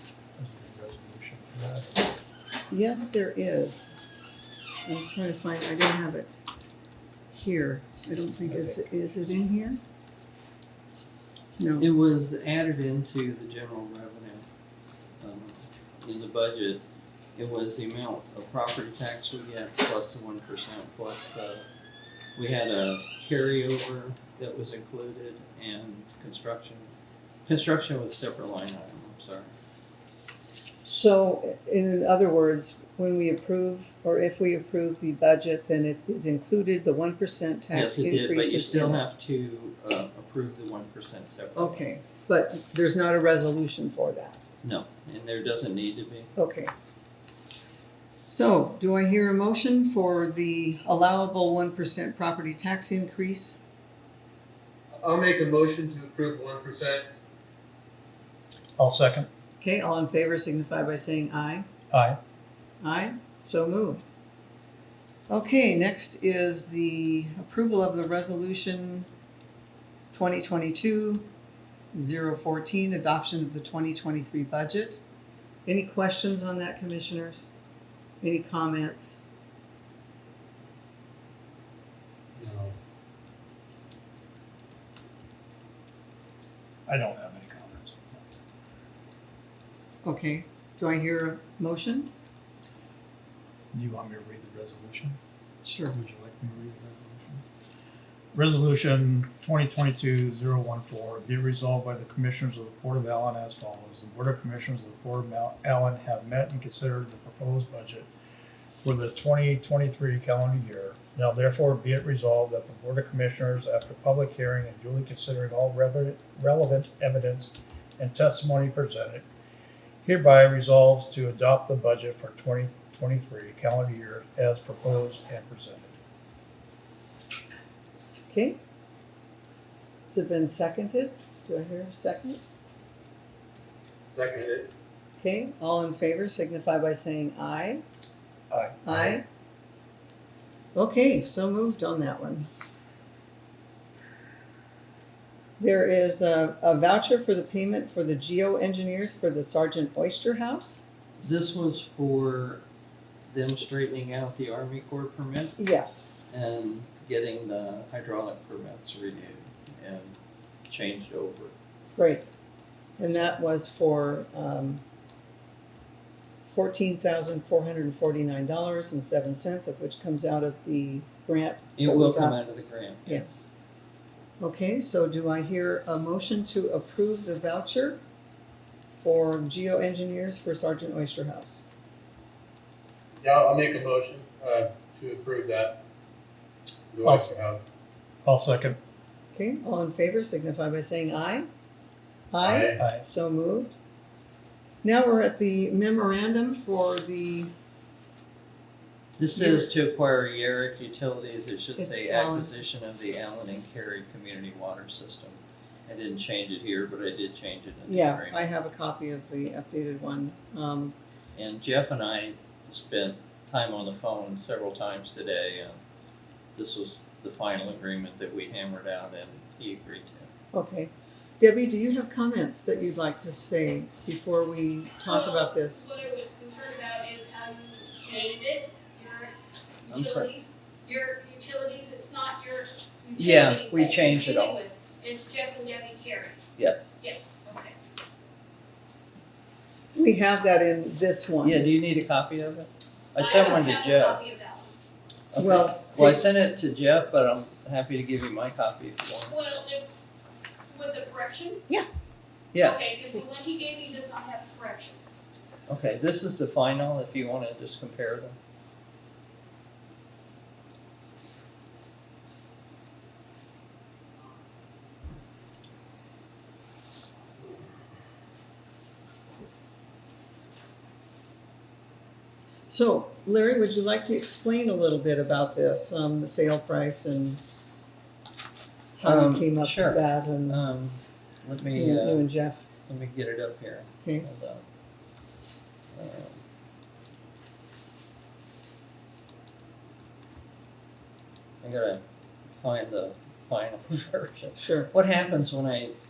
Yes, there is. I'm trying to find, I didn't have it here. I don't think, is, is it in here? No. It was added into the general revenue, um, in the budget. It was the amount of property tax we get plus the one percent plus the, we had a carryover that was included and construction. Construction was separate line item, I'm sorry. So, in other words, when we approve, or if we approve the budget, then it is included, the one percent tax Yes, it increase. did, but you is still in it. have to, uh, approve the one percent separate. Okay, but there's not a resolution for that. No, and there doesn't need to be. Okay. So, do I hear a motion for the allowable one percent property tax increase? I'll make a motion to approve one percent. I'll second. Okay, all in favor signify by saying aye. Aye. Aye, so moved. Okay, next is the approval of the resolution 2022-014, adoption of the 2023 budget. Any questions on that, commissioners? Any comments? No. I don't have any comments. Okay, do I hear a motion? Do you want me to read the resolution? Sure. Would you like me to read the resolution? Resolution 2022-014, be resolved by the Commissioners of the Port of Allen as follows. The Board of Commissioners of the Port of Mal- Allen have met and considered the proposed budget for the 2023 calendar year. Now therefore be it resolved that the Board of Commissioners, after public hearing and duly considering all rever- relevant evidence and testimony presented, hereby resolves to adopt the budget for 2023 calendar year as proposed and presented. Okay. Has it been seconded? Do I hear a second? Seconded. Okay, all in favor signify by saying aye. Aye. Aye. Okay, so moved on that one. There is a, a voucher for the payment for the geo engineers for the Sergeant Oyster House? This was for them straightening out the Army Corps permit Yes. and getting the hydraulic permits renewed and changed over. Great. And that was for, um, fourteen thousand four hundred and forty-nine dollars and seven cents, of which comes out of the grant. It that we will got. come out of the grant, Yeah. yes. Okay, so do I hear a motion to approve the voucher for Geo Engineers for Sergeant Oysterhouse? Yeah, I'll make a motion, uh, to approve that. The I'll- Oyster House. I'll second. Okay, all in favor signify by saying aye. Aye, Aye. so moved. Now we're at the memorandum for the, This says to acquire Yerrick Utilities, it should It's say Allen. acquisition of the Allen and Cary Community Water System. I didn't change it here, but I did change it in the yeah, I grant. have a copy of the updated one. Um, And Jeff and I spent time on the phone several times today, and this was the final agreement that we hammered out and he agreed to. Okay. Debbie, do you have comments that you'd like to say before we talk about this? What I was concerned about is how you named it, your I'm sorry. utilities, your utilities, it's not your utilities. Yeah, we that you're changed it dealing all. with. It's Jeff and Debbie Carey, Yes. yes, okay. We have that in this one. Yeah, do you need a copy of it? I sent one to don't have a Jeff. copy of that. Okay. Well, Well, I sent it to Jeff, but I'm happy to give you my copy if you want. Well, if, with the correction? Yeah. Yeah. Okay, because the one he gave me does not have correction. Okay, this is the final, if you wanna just compare them. So Larry, would you like to explain a little bit about this, um, the sale price and how Um, we came up sure. with that and uh, Um, let you me, you uh, and Jeff? let me get it up here. Okay. Hold on. Um, I gotta find the final version. Sure. What happens when I